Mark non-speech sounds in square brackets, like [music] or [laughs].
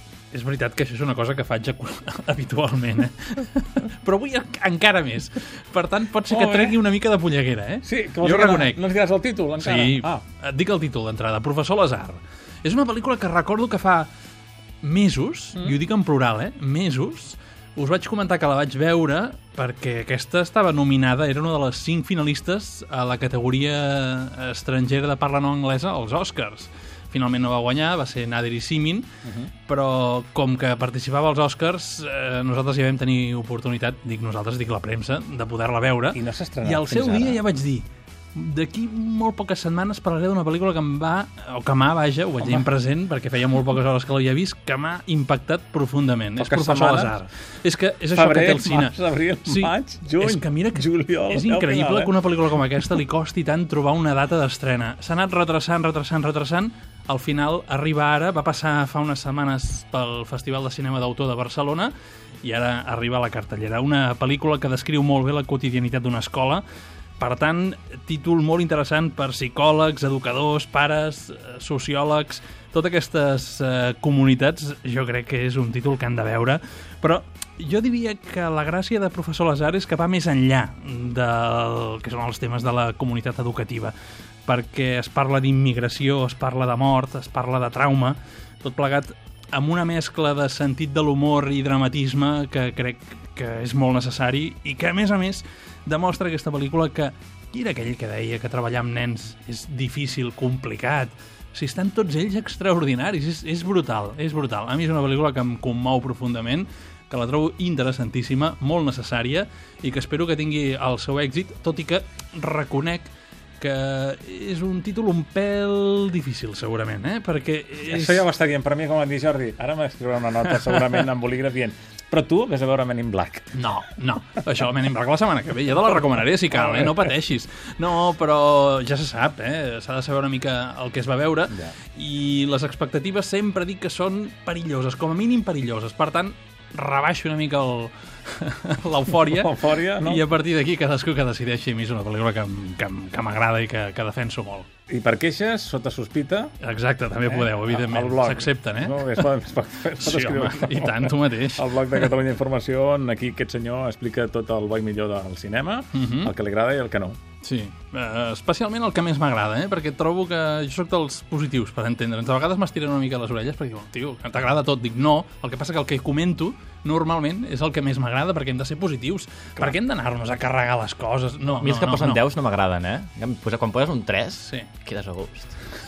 És veritat que això és una cosa que faig [laughs] habitualment, eh? [laughs] però avui en- encara més. Per tant, pot ser que tregui una mica de polleguera, eh? Sí, que jo vols ho dir reconec. No, no ens diràs el títol, encara? Sí, Ah, et dic el títol d'entrada, Professor Lazar. És una pel·lícula que recordo que fa mesos, mm. i ho dic en plural, eh? Mesos, us vaig comentar que la vaig veure perquè aquesta estava nominada, era una de les cinc finalistes a la categoria estrangera de parla no anglesa als Oscars. Finalment no va guanyar, va ser Nader i Simin, uh -huh. però com que participava als Oscars, eh, nosaltres ja vam tenir oportunitat, dic nosaltres, dic la premsa, de poder-la veure. I no s'ha estrenat I al seu fins ara. dia ja vaig dir, d'aquí molt poques setmanes parlaré d'una pel·lícula que em va, o que m'ha, vaja, ho vaig dir en present, perquè feia molt poques hores que l'havia vist, que m'ha impactat profundament. és Poques Professor setmanes? Lazar. És que és això Febrer, que té el cine. març, abril, maig, juny, és que mira que juliol, és increïble final, eh? que una pel·lícula com aquesta li costi tant trobar una data d'estrena. S'ha anat retrasant, retrasant, retrasant, al final arriba ara, va passar fa unes setmanes pel Festival de Cinema d'Autor de Barcelona i ara arriba a la cartellera. Una pel·lícula que descriu molt bé la quotidianitat d'una escola, per tant, títol molt interessant per psicòlegs, educadors, pares, eh, sociòlegs, totes aquestes eh, comunitats jo crec que és un títol que han de veure, però jo diria que la gràcia de Professor Lazar és que va més enllà del que són els temes de la comunitat educativa, perquè es parla d'immigració, es parla de mort, es parla de trauma, tot plegat amb una mescla de sentit de l'humor i dramatisme que crec que és molt necessari i que, a més a més, demostra aquesta pel·lícula que qui era aquell que deia que treballar amb nens és difícil, complicat, si estan tots ells extraordinaris, és, és brutal, és brutal. A mi és una pel·lícula que em commou profundament, que la trobo interessantíssima, molt necessària, i que espero que tingui el seu èxit, tot i que reconec és un títol un pèl difícil, segurament, eh? Perquè és... Això ja ho està dient per mi, com et dir Jordi. Ara m'escriurà una nota, segurament, amb bolígraf dient però tu vés a veure Men in Black. No, no. Això, Men in Black la setmana que ve. Ja te la recomanaré, si cal, eh? No pateixis. No, però ja se sap, eh? S'ha de saber una mica el que es va veure. Ja. I les expectatives sempre dic que són perilloses, com a mínim perilloses. Per tant, rebaixo una mica [laughs] l'eufòria no? i a partir d'aquí cadascú que decideixi. A mi és una pel·lícula que, que, que m'agrada i que, que defenso molt. I per queixes, sota sospita... Exacte, també podeu, evidentment. S'accepten, eh? No, es pot, es pot, es pot Sí, escriure. home, i tant, tu mateix. El blog de Catalunya Informació, on aquí aquest senyor explica tot el bo i millor del cinema, Mhm. el que li agrada i el que no. Sí, eh, especialment el que més m'agrada, eh? perquè trobo que jo sóc dels positius, per entendre'ns. A vegades m'estiren una mica les orelles perquè diuen, tio, que t'agrada tot. Dic, no, el que passa que el que comento normalment és el que més m'agrada perquè hem de ser positius. Per què hem d'anar-nos a carregar les coses? No, A mi els no, que no, posen no. 10 no m'agraden, eh? Quan poses un 3, Sí. quedes a gust.